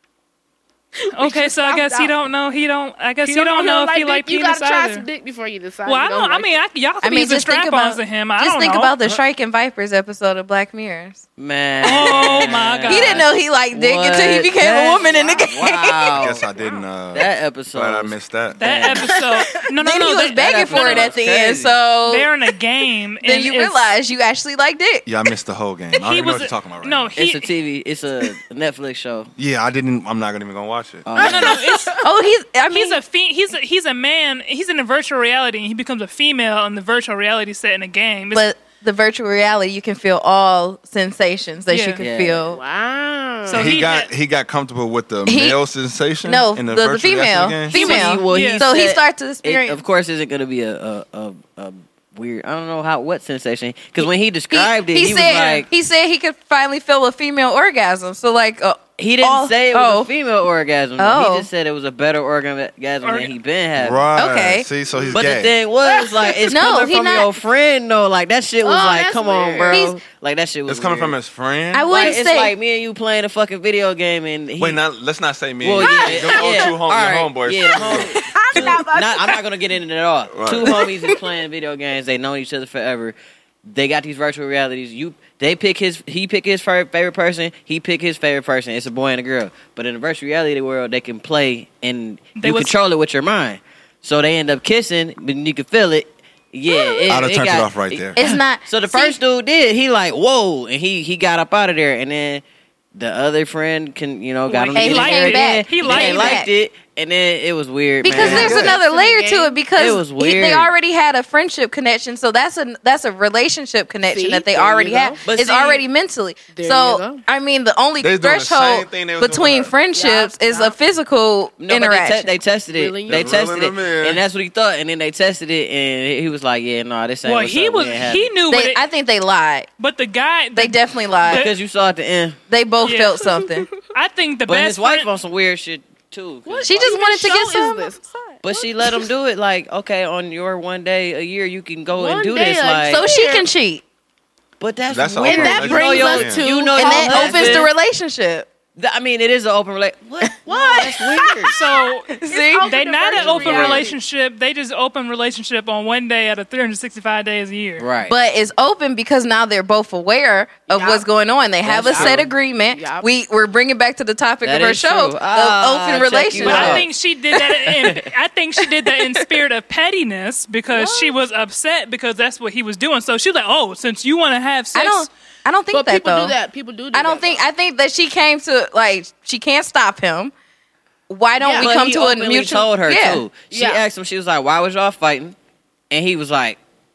Okay, so I found guess he out. don't know. He don't. I guess You he don't know if like he dick, like you penis gotta try either. some dick before you decide. Well, I you don't. I mean, I, y'all I could mean, use the just think strap-ons about to him. I just don't think know. Uh-huh. about the Shrike and Vipers episode of Black Mirrors. man. Oh, my God. He didn't know he liked dick until he What? became a That's- woman in the game. Wow. I guess I didn't. Uh, that episode. glad I missed that. that episode. No, no, then no. he was they- begging episode for it at was the crazy. end. So They're in a game. then and you it's- realize you actually liked dick. Yeah, I missed the whole game. I don't he even know was what you're talking about right no. now. He, It's a TV. It's a Netflix show. Yeah, I didn't. I'm not gonna even gonna watch it. Um, no, no. It's Oh, he's. I mean, he's a fe- he's a, he's a man. He's in a virtual reality, and he becomes a female in the virtual reality set in a game. It's- but the virtual reality, you can feel all sensations that Yeah. you can Yeah. feel. wow. so he, he, got had- he got comfortable with the He- male sensation. No, in the, the, the, virtual female, reality game? female. Well, he- well, he so he said- starts to it, experience. of course, isn't going to be a a, a a weird. I don't know how what sensation because when he he, described it, he he, said was like he said he could finally feel a female orgasm. So like, uh, he didn't all- say it was oh. a female orgasm. Oh. He just said it was a better orgasm Orga- than he been having. Right. Okay. See, so he's But gay. the thing was, like, it's No, coming he from not- your friend, though. Like, that shit was Oh, like, that's come on, weird. bro. He's- like, that shit was. it's coming weird. from his friend. I Like, wouldn't it's say like me and you playing a fucking video game, and he, Wait, not, let's not say me. Well, and you. yeah, Them old yeah. two hom- All right, your homeboys. yeah, the hom- I'm not about not, I'm not gonna get into it at all. Right. Two homies is playing video games. They known each other forever. They got these virtual realities. You, they pick his. He pick his fir- favorite person. He pick his favorite person. It's a boy and a girl. But in the virtual reality world, they can play and They you was- control it with your mind. So they end up kissing, but you can feel it. Yeah, it, I'd have turned got- it off right there. it's not. So the see, first dude did. He like whoa, and he he got up out of there, and then the other friend can you know got him. He to get in liked there it. again. He They liked liked it, and then it was weird because man. there's Good. another layer to it because It was he- they weird. already had a friendship connection. So that's a that's a relationship connection See? that they There you already go. have. But It's see- already mentally. There you So go. I mean, the only They doing the same threshold thing they was doing between to her. friendships Yeah, is yeah. a physical No, but interaction. They, te- they tested it. Reeling They him in. tested it, Reeling him in. and that's what he thought. And then they tested it, and he was like, "Yeah, no, nah, this ain't." well, what's he up. was We ain't he having it. knew, They- but, it, I think they lied. but the guy, They the- definitely lied. because you saw at the end. They both Yeah. felt something. I think the But best his wife friend- on some weird shit too. 'cause- She just What wanted to show get some. is this? But she let him do it. Like, okay, on your one day a year, you can go One and do day this. a- Like, So she can cheat, but that's That's a weird. whole That You know brings your- us to you know and your that husband- opens the relationship. Th- I mean, it is an open relationship. What? What? That's weird. So See, they not an virtual open reality. relationship. They just open relationship on one day out of 365 days a year. right. but it's open because now they're both aware of Yup. what's going on. They have a That's set true. agreement. Yup. We we're bringing back to the topic That of our is show, true. the Ah, open check you relationship. But Yeah. I think she did that. In, I think she did that in spirit of pettiness because she was upset because that's what he was doing. So she was like, "Oh, since you want to have I sex, don't I don't think But that people though. do that. People do. do I don't that, think I think that she came to like she can't stop him. Why don't Yeah. we But come he to a openly mutual? told her yeah. too. She Yeah. asked him. She was like, "Why was y'all fighting?" And he was like,